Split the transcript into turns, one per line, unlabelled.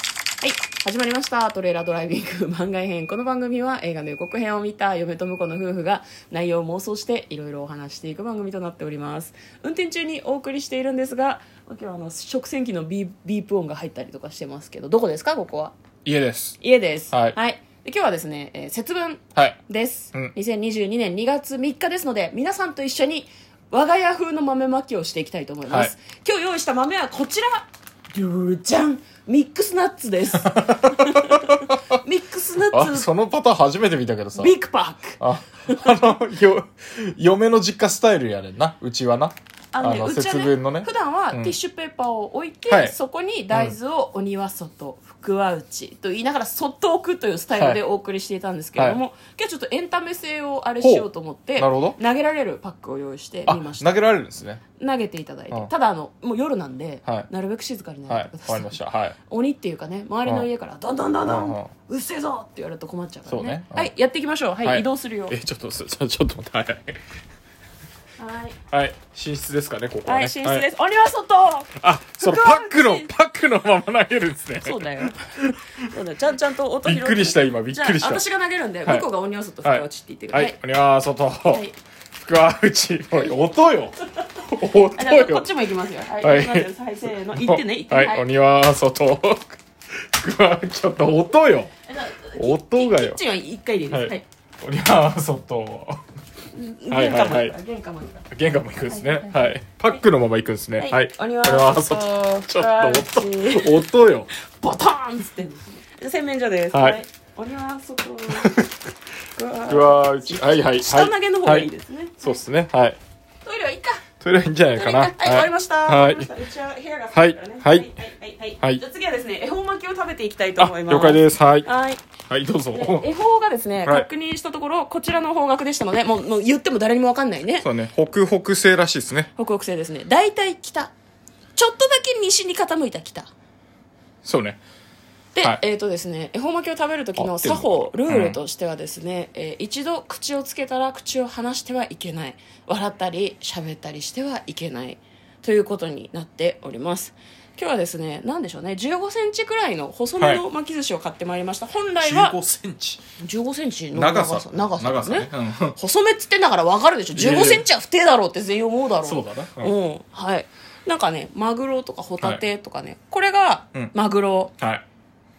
い、始まりました。トレーラードライビング番外編。この番組は映画の予告編を見た嫁と婿の夫婦が内容を妄想していろいろお話していく番組となっております。運転中にお送りしているんですが、今日はあの食洗機のビービープ音が入ったりとかしてますけど、どこですかここは。
家です
家です。
はい
で今日はですね、えー節分
はい
です、
うん
2022年2月3日ですので皆さんと一緒に我が家風の豆まきをしていきたいと思います、
は
今日用意した豆はこちらじゅるじゃんミックスナッツです ミックスナッ
あ
ツ
そのパターン初めて見たけどさ
ビッグパック
ああのよ嫁の実家スタイルやれんなうちはな
あのね、
あの
うちは
節分のね
普段はテ
う
ィ
ん
ッシュペーパーを置いて、
はい
そこに大豆をお庭外、福は内と言いながらそっと置くというスタイルでお送りしていたんですけれども、今日ちょっとエンタメ性をあれしようと思って
ほうなるほど
投げられるパックを用意して
あ
みました
投げられるんですね
投げていただいて、
うん
ただあのもう夜なんで、
はい
なるべく静かにな
は
っ
い
てください、
わかりましたはい
鬼っていうかね周りの家から「どんどんどんど
うん
んうっせえぞ!」って言われると困っちゃうからね
そうねうん
はいやっていきましょうはい、
はい
移動するよ
えちょっとす ちょちょっと待ってはい
はい、
はいはい寝室ですかねここは
は
ね
い、寝室です、鬼は外
あその
服は
パックの
うち
パックのまま投げるんですね
そうだよそうだよちゃんちゃんと音拾
びっくりした今びっくりし
じゃあ
た
私が投げるんで、
はい
向こうが鬼は外福は内って言ってくだ
は
さい、
いおにゃー外
い
福は内おい音よ
あ
音
じゃあこ
よ
っちも行きますよはい、
は
行
い
きますよはいせーの行ってね行ってね
はい、お庭外。福はちょっと音よ。
えじゃあ
音が
キッ
よ
チンは一回でいいです、
は
はいい
お庭外。はい
玄関ま
は
で
い
行
は
く玄関まで行く
玄関も行くんですね。はい。パックのまま行くんですね。はい。
お庭外
ちょっと
内
音。音よ。
ボタンっつってんの洗面所です
はい
お庭外
福 は内。はいはいはい。
下投げの方がいい
は
ですね、
そうですね。はい。
トイレはいいか
トイレいいんじゃない
トイ
か
レいいかは
な。
い、終わりました
はい
終わりましたうちは部屋が
は
狭
い
いからね
はい
はいはいは
はいい
じゃあ次はですね恵方巻きを食べていきたいと
あ
思い、ます
了解ですす。はい。
はい
はい、どうぞ。
で恵方がですね、
はい
確認したところこちらの方角でしたのでもうもう言っても誰にも分かんないね
そうね、北北西らしいですね。
北北西ですね大体北ちょっとだけ西に傾いた北
そうね。
で、
はい
えっ、とですね恵方巻きを食べる時
合
の
ってる
作
の
法ルールとしてはですね、えー一度口をつけたら口を離してはいけない笑ったり喋ったりしてはいけないということになっております今日はですね何でしょうね1 5センチくらいの細めの巻き寿司を買ってまいりました、本来は
15センチ。
1 5センチの
長
長さ。
さ
長さ
長さ
ね
ね。うん
細めっつってんだから分かるでしょ
いやい
1
や
5センチは不定だろうって全員思うだろう
そうだな
う、
うんん
はいなんかねマグロとかホタテとかね、これが
うん
マグロ、
はい。